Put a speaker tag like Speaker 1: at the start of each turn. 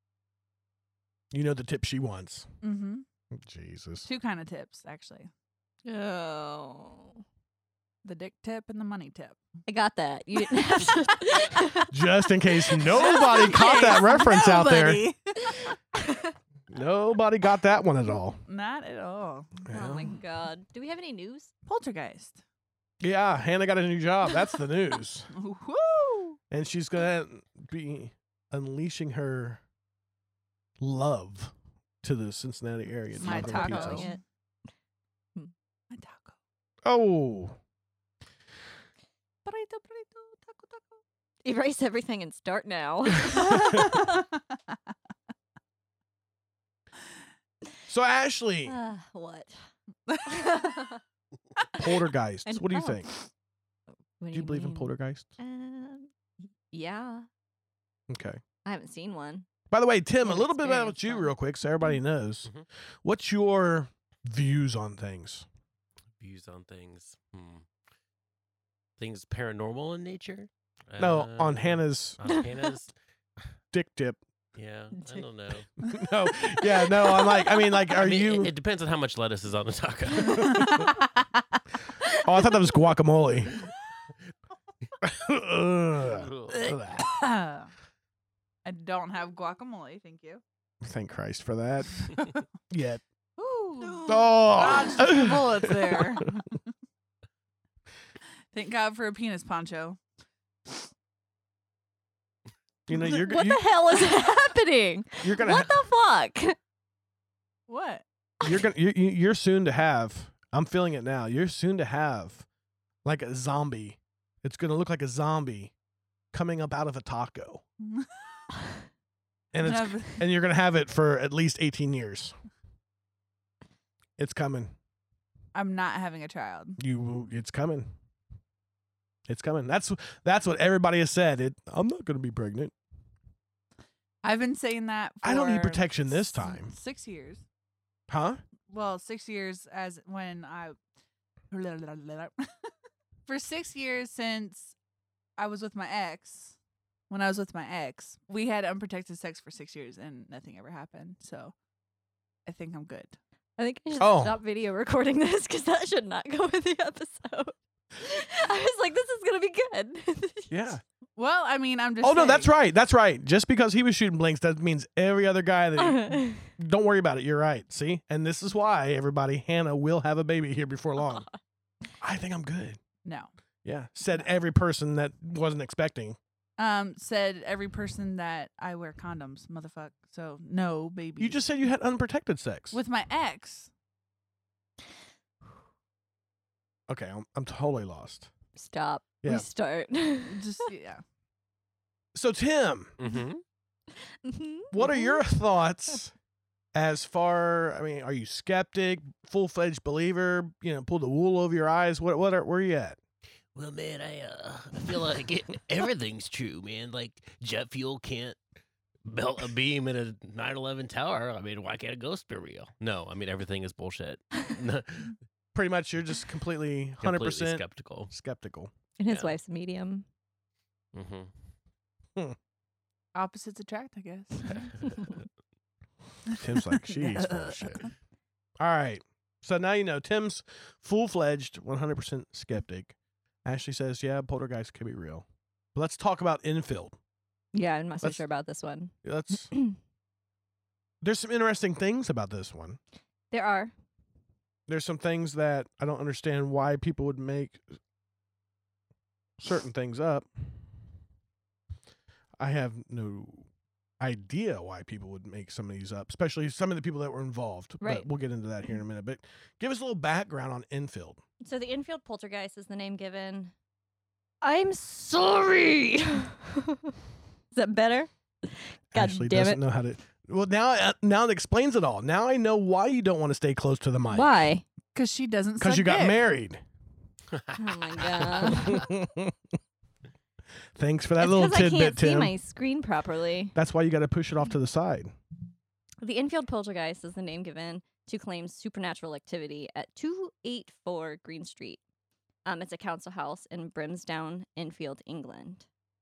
Speaker 1: You know the tip she wants.
Speaker 2: Mm-hmm.
Speaker 1: Jesus.
Speaker 2: Two kind of tips, actually:
Speaker 3: oh.
Speaker 2: the dick tip and the money tip.
Speaker 3: I got that. You didn't have to.
Speaker 1: Just in case nobody caught that reference out there. Nobody got that one at all.
Speaker 2: Not at all.
Speaker 3: Oh my
Speaker 1: Yeah.
Speaker 3: god. Do we have any news?
Speaker 2: Poltergeist.
Speaker 1: Yeah, Hannah got a new job. That's the news.
Speaker 2: Woo!
Speaker 1: and she's going to be unleashing her love to the Cincinnati area.
Speaker 2: My
Speaker 1: taco
Speaker 2: taco.
Speaker 1: pizzas.
Speaker 3: Yeah.
Speaker 2: My taco.
Speaker 1: Oh,
Speaker 2: Burrito, burrito, taco, taco.
Speaker 3: Erase everything and start now. Ah,
Speaker 1: so Ashley,
Speaker 3: uh, what?
Speaker 1: poltergeists.
Speaker 3: And-
Speaker 1: What do you
Speaker 3: oh.
Speaker 1: think?
Speaker 3: What
Speaker 1: Do you believe in
Speaker 3: mean?
Speaker 1: poltergeists?
Speaker 3: Um, y- yeah.
Speaker 1: Okay.
Speaker 3: I haven't seen one.
Speaker 1: By the way, Tim, a
Speaker 3: Haven't
Speaker 1: little bit about
Speaker 3: experienced
Speaker 1: you,
Speaker 3: one.
Speaker 1: real quick, so everybody knows.
Speaker 4: Mhm.
Speaker 1: What's your views on things?
Speaker 4: Views on things. Hmm. Things paranormal in nature.
Speaker 1: no,
Speaker 4: Uh,
Speaker 1: on Hannah's
Speaker 4: On Hannah's.
Speaker 1: dick tip.
Speaker 4: Yeah, I
Speaker 3: Dick-
Speaker 4: don't know.
Speaker 1: no, yeah, no. I'm like, I mean, like,
Speaker 4: I
Speaker 1: are
Speaker 4: mean, it-
Speaker 1: you?
Speaker 4: It, depends on how much lettuce is on the taco.
Speaker 1: oh, I thought that was guacamole. Ugh.
Speaker 4: Ugh.
Speaker 2: I don't have guacamole, thank you.
Speaker 1: Thank Christ for that. Yet.
Speaker 2: Ooh.
Speaker 4: Oh,
Speaker 2: Dodged the
Speaker 1: Oh.
Speaker 2: bullets there. Thank God for a penis poncho.
Speaker 1: you know, you're,
Speaker 3: what
Speaker 1: you,
Speaker 3: the hell is happening?
Speaker 1: you're gonna,
Speaker 3: What the fuck?
Speaker 2: What?
Speaker 1: ha- you're gonna, you- you- you're soon to have. I'm feeling it now. You're soon to have, like a zombie. It's gonna look like a zombie coming up out of a taco, and it's,
Speaker 2: Have-
Speaker 1: and you're gonna have it for at least 18 years. It's coming.
Speaker 2: I'm not having a child.
Speaker 1: You, it's coming. It's coming. That's that's what everybody has said. It, I'm not gonna be pregnant.
Speaker 2: I've been saying that for
Speaker 1: I don't need protection this
Speaker 2: s-
Speaker 1: time.
Speaker 2: Six years.
Speaker 1: Huh?
Speaker 2: well, six years as when I for six years since I was with my ex. When I was with my ex, we had unprotected sex for six years and nothing ever happened. So I think I'm good.
Speaker 3: I think I should
Speaker 1: Oh.
Speaker 3: stop video recording this because that should not go with the episode. I was like, this is gonna be good.
Speaker 1: Yeah.
Speaker 2: Well, I mean, I'm just.
Speaker 1: Oh no, that's
Speaker 2: saying.
Speaker 1: right. That's right. Just because he was shooting blinks, that means every other guy that don't worry about it. You're right. See? And this is why everybody, Hannah will have a baby here before long. I think I'm good.
Speaker 2: No.
Speaker 1: Yeah. Said every person that wasn't expecting.
Speaker 2: Um, said every person that I wear condoms, motherfuck. So no, baby.
Speaker 1: You just said you had unprotected sex.
Speaker 2: with my ex.
Speaker 1: okay, I'm, I'm totally lost.
Speaker 3: Stop.
Speaker 1: Yeah.
Speaker 3: We start.
Speaker 2: Just yeah.
Speaker 1: So Tim,
Speaker 4: hmm
Speaker 1: what
Speaker 3: Mm-hmm.
Speaker 1: are your thoughts as far I mean, are you skeptic, full fledged believer, you know, pull the wool over your eyes? What what are where you at?
Speaker 4: Well, man, I uh, I feel like it, everything's true, man. Like jet fuel can't melt a beam in a 9/11 tower. I mean, why can't a ghost be real? No, I mean everything is bullshit. No,
Speaker 1: Pretty much you're just completely hundred
Speaker 4: completely
Speaker 1: percent
Speaker 4: skeptical.
Speaker 1: skeptical.
Speaker 3: And his
Speaker 4: Yeah.
Speaker 3: wife's a medium.
Speaker 4: Mm-hmm.
Speaker 2: Opposites attract, I guess.
Speaker 1: Tim's like, she's full of shit. All right. So now you know Tim's full fledged, 100% skeptic. Ashley says, yeah, poltergeist can be real. But let's talk about infield.
Speaker 3: Yeah, I'm not so
Speaker 1: Let's-
Speaker 3: sure about this one.
Speaker 1: Let's. There's some interesting things about this one.
Speaker 3: There are.
Speaker 1: There's some things that I don't understand why people would make certain things up. I have no idea why people would make some of these up, especially some of the people that were involved.
Speaker 3: Right. Mm-hmm.
Speaker 1: But we'll get into that here in a minute. But give us a little background on Enfield.
Speaker 3: So the infield poltergeist is the name given. I'm sorry. is that better? God
Speaker 1: Ashley
Speaker 3: damn
Speaker 1: doesn't
Speaker 3: it.
Speaker 1: know how to. Well, now uh, now it explains it all. Now I know why you don't want to stay close to the mic.
Speaker 3: Why?
Speaker 2: Because she doesn't.
Speaker 1: Because
Speaker 2: suck
Speaker 1: you got
Speaker 2: dick.
Speaker 1: married.
Speaker 3: Oh my god.
Speaker 1: Thanks for that
Speaker 3: It's
Speaker 1: little
Speaker 3: 'cause I
Speaker 1: tidbit,
Speaker 3: can't see
Speaker 1: Tim.
Speaker 3: my screen properly.
Speaker 1: That's why you got to push it off to the side.
Speaker 3: The infield poltergeist is the name given to claim supernatural activity at 284 Green Street. Um, it's a council house in Brimsdown, Enfield, England.